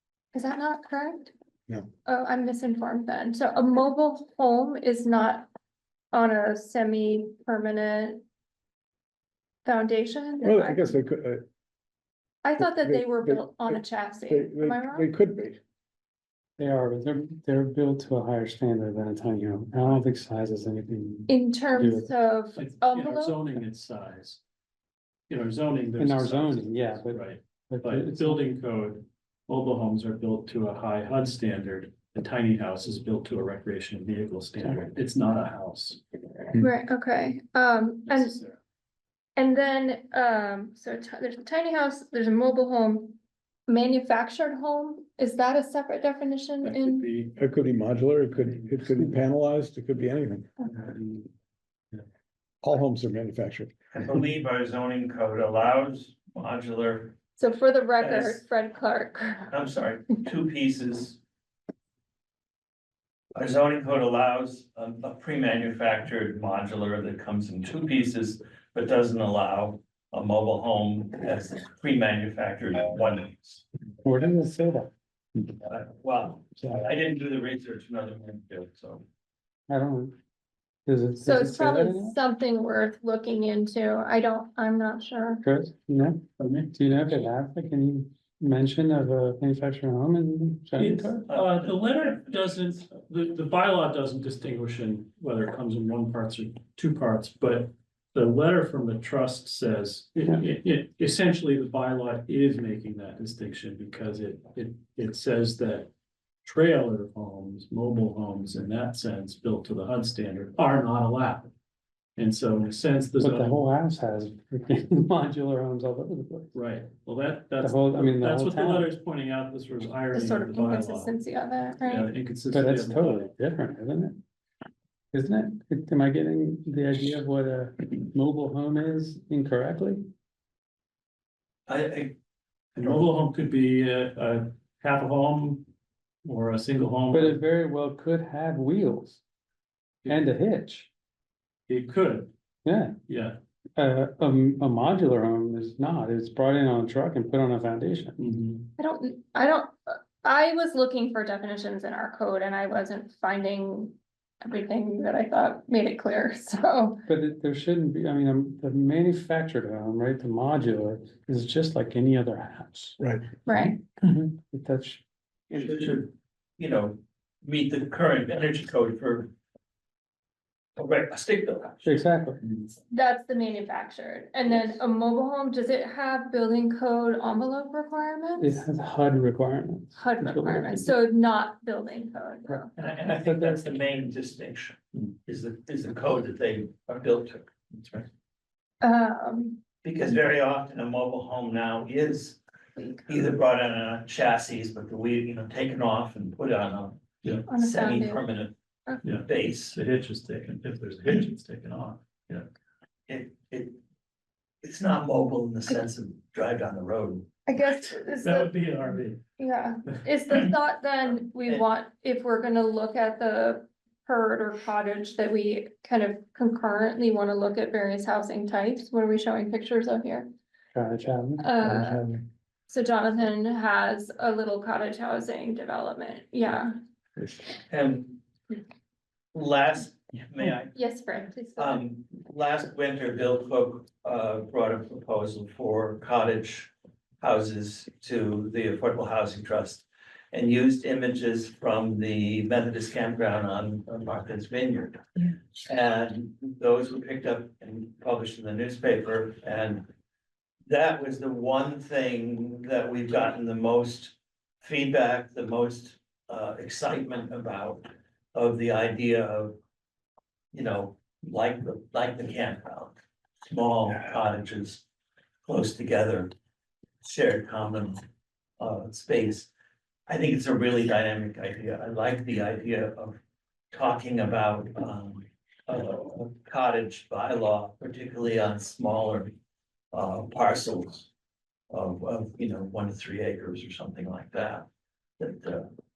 Is that not correct? No. Oh, I'm misinformed then. So a mobile home is not on a semi-permanent foundation? Well, I guess they could, uh, I thought that they were they- built on a they, chassis. they, Am I they wrong? could be. They are, but they're, they're built to a higher standard than a tiny home. I don't think size is anything. In terms of It's- In our envelope, zoning, it's size. In our zoning. there's In our size. zoning, yeah, but- Right, But but it's, building code, mobile homes are built to a high HUD standard. A tiny house is built to a recreational vehicle standard. It's not a house. right, okay, um, and necessarily. And then, um, so ti- there's a tiny house, there's a mobile home. Manufactured home, is that a separate definition That could in, be. It could be modular, it could, it could be panelized, it could be anything. um, All homes are manufactured. I believe our zoning code allows modular, so for the record, Yes. Fred Clark. I'm sorry, two pieces. Our zoning code allows a, a pre-manufactured modular that comes in two pieces, but doesn't allow a mobile home that's pre-manufactured in one piece. where did it say that? Uh, Well, So, I didn't do the research, another one did, so. I don't. Does it? does So it it's say that probably anywhere? something worth looking into, I don't, I'm not sure. Chris, you know, do you know if it has like any mention of a manufactured home in zoning It's, code? uh, the letter doesn't, the, the bylaw doesn't distinguish in whether it comes in one parts or two parts, but. The letter from the trust says, it, it- it- essentially, the bylaw is making that distinction because it, it, it says that. Trailer homes, mobile homes, in that sense, built to the HUD standard are not allowed. And so in a sense, the But the zoning, whole house has freaking modular homes all over the place. right, well, that, The that's, whole, I mean, the that's whole what the town, letter is pointing out, this was irony The of sort of the bylaw. inconsistency of it, Yeah, right? the inconsistency but that's of the bylaw. totally different, isn't it? Isn't it? Am I getting the idea of what a mobile home is incorrectly? I, I, A mobile home could be a, a half a home or a single home. But it very well could have wheels and a hitch. It could, Yeah, yeah. uh, um, a modular home is not. It's brought in on a truck and put on a foundation. I don't, I don't, I was looking for definitions in our code and I wasn't finding everything that I thought made it clear, so. But it- there shouldn't be, I mean, um, the manufactured home, right, the modular is just like any other house. Right. Right, It touch, should, should, you know, meet the current energy code for. A rec- a state bill. exactly. That's the manufactured, and then a mobile home, does it have building code envelope It requirements? has HUD requirements. HUD requirements, so not building code, Right. no. And I, and I think that's the main distinction, is the, is the code that they are built to. um, Because very often a mobile home now is either brought in on a chassis, but the wheel, you know, taken off and put on on a a foundation. semi-permanent Yeah. base. The hitch is taken, if there's a hitch, it's taken off. It, it, it's not mobile in the sense of drive down the road. I guess, is That the, would be an RV. yeah, is the thought then, we want, if we're gonna look at the herd or cottage, that we kind of concurrently wanna look at various housing types, what are we showing pictures of here? Cottage housing. Uh, cottage housing. So Jonathan has a little cottage housing development, yeah, And last, may I yes, Fran, please. go ahead. Um, last winter, Bill Cook, uh, brought a proposal for cottage houses to the Affordable Housing Trust. And used images from the Methodist campground on on Martha's Vineyard. And those were picked up and published in the newspaper and. That was the one thing that we've gotten the most feedback, the most, uh, excitement about. Of the idea of, you know, like the, like the campground, small cottages close together, shared common uh space. I think it's a really dynamic idea. I like the idea of talking about um a a cottage bylaw, particularly on smaller uh parcels of of, you know, one to three acres or something like that. That uh,